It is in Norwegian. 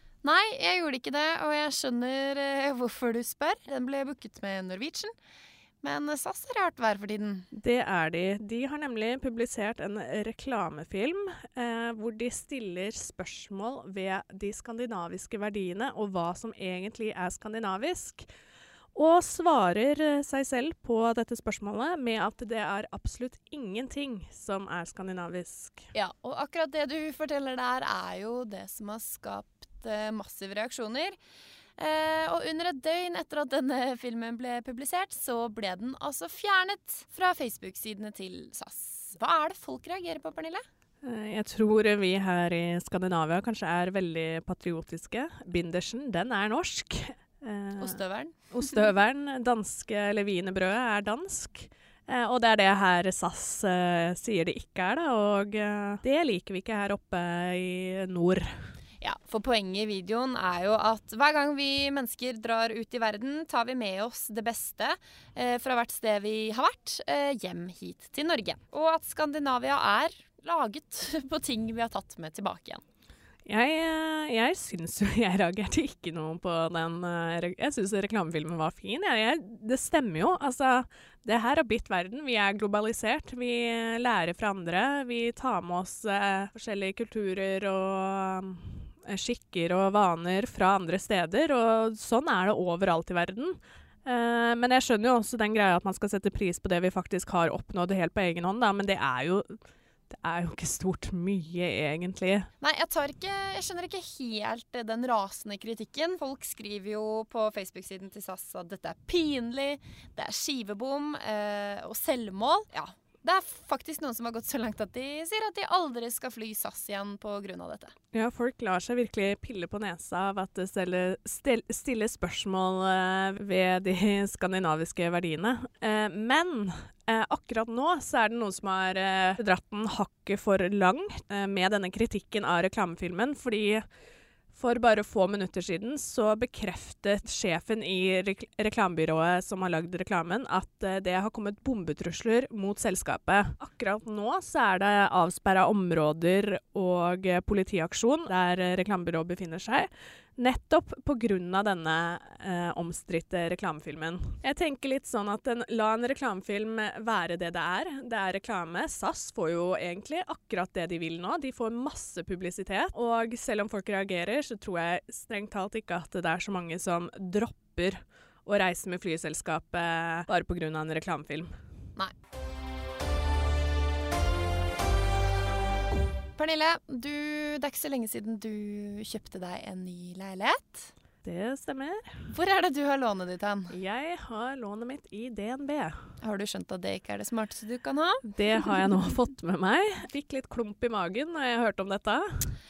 Nei, jeg gjorde ikke det, og jeg skjønner eh, hvorfor du spør. Den ble booket med Norwegian. Men SAS er rart vær for tiden. Det er de. De har nemlig publisert en reklamefilm eh, hvor de stiller spørsmål ved de skandinaviske verdiene og hva som egentlig er skandinavisk. Og svarer eh, seg selv på dette spørsmålet med at det er absolutt ingenting som er skandinavisk. Ja, og akkurat det du forteller der, er jo det som har skapt eh, massive reaksjoner. Eh, og under et døgn etter at denne filmen ble publisert, så ble den altså fjernet fra Facebook-sidene til SAS. Hva er det folk reagerer på, Pernille? Eh, jeg tror vi her i Skandinavia kanskje er veldig patriotiske. Bindersen, den er norsk. Eh, ostøveren? Ostøveren. Danske eller wienerbrødet er dansk. Eh, og det er det her SAS eh, sier det ikke er, da. Og eh, det liker vi ikke her oppe i nord. Ja, for poenget i videoen er jo at hver gang vi mennesker drar ut i verden, tar vi med oss det beste eh, fra hvert sted vi har vært, eh, hjem hit til Norge. Og at Skandinavia er laget på ting vi har tatt med tilbake igjen. Jeg, eh, jeg syns jo Jeg reagerte ikke noe på den eh, Jeg syns reklamefilmen var fin. Jeg, jeg, det stemmer jo. Altså, det her har blitt verden. Vi er globalisert. Vi lærer fra andre. Vi tar med oss eh, forskjellige kulturer og skikker og vaner fra andre steder, og sånn er det overalt i verden. Uh, men jeg skjønner jo også den greia at man skal sette pris på det vi faktisk har oppnådd helt på egen hånd, da, men det er jo det er jo ikke stort mye, egentlig. Nei, jeg, ikke, jeg skjønner ikke helt den rasende kritikken. Folk skriver jo på Facebook-siden til SAS at dette er pinlig, det er skivebom eh, og selvmål. Ja, det er faktisk noen som har gått så langt at de sier at de aldri skal fly SAS igjen pga. dette. Ja, folk lar seg virkelig pille på nesa av at det stiller spørsmål uh, ved de skandinaviske verdiene. Uh, men uh, akkurat nå så er det noen som har dratt den hakket for langt med denne kritikken av reklamefilmen, fordi for bare få minutter siden så bekreftet sjefen i rek reklamebyrået som har lagd reklamen, at uh, det har kommet bombetrusler mot selskapet. Akkurat nå så er det avsperra områder og uh, politiaksjon der uh, reklamebyrået befinner seg. Nettopp pga. denne eh, omstridte reklamefilmen. Jeg tenker litt sånn at en, La en reklamefilm være det det er. Det er reklame. SAS får jo egentlig akkurat det de vil nå. De får masse publisitet. Og selv om folk reagerer, så tror jeg strengt talt ikke at det er så mange som dropper å reise med flyselskapet bare pga. en reklamefilm. Nei. Pernille, du, det er ikke så lenge siden du kjøpte deg en ny leilighet. Det stemmer. Hvor er det du har lånet ditt hen? Jeg har lånet mitt i DNB. Har du skjønt at det ikke er det smarteste du kan ha? Det har jeg nå fått med meg. Fikk litt klump i magen når jeg hørte om dette.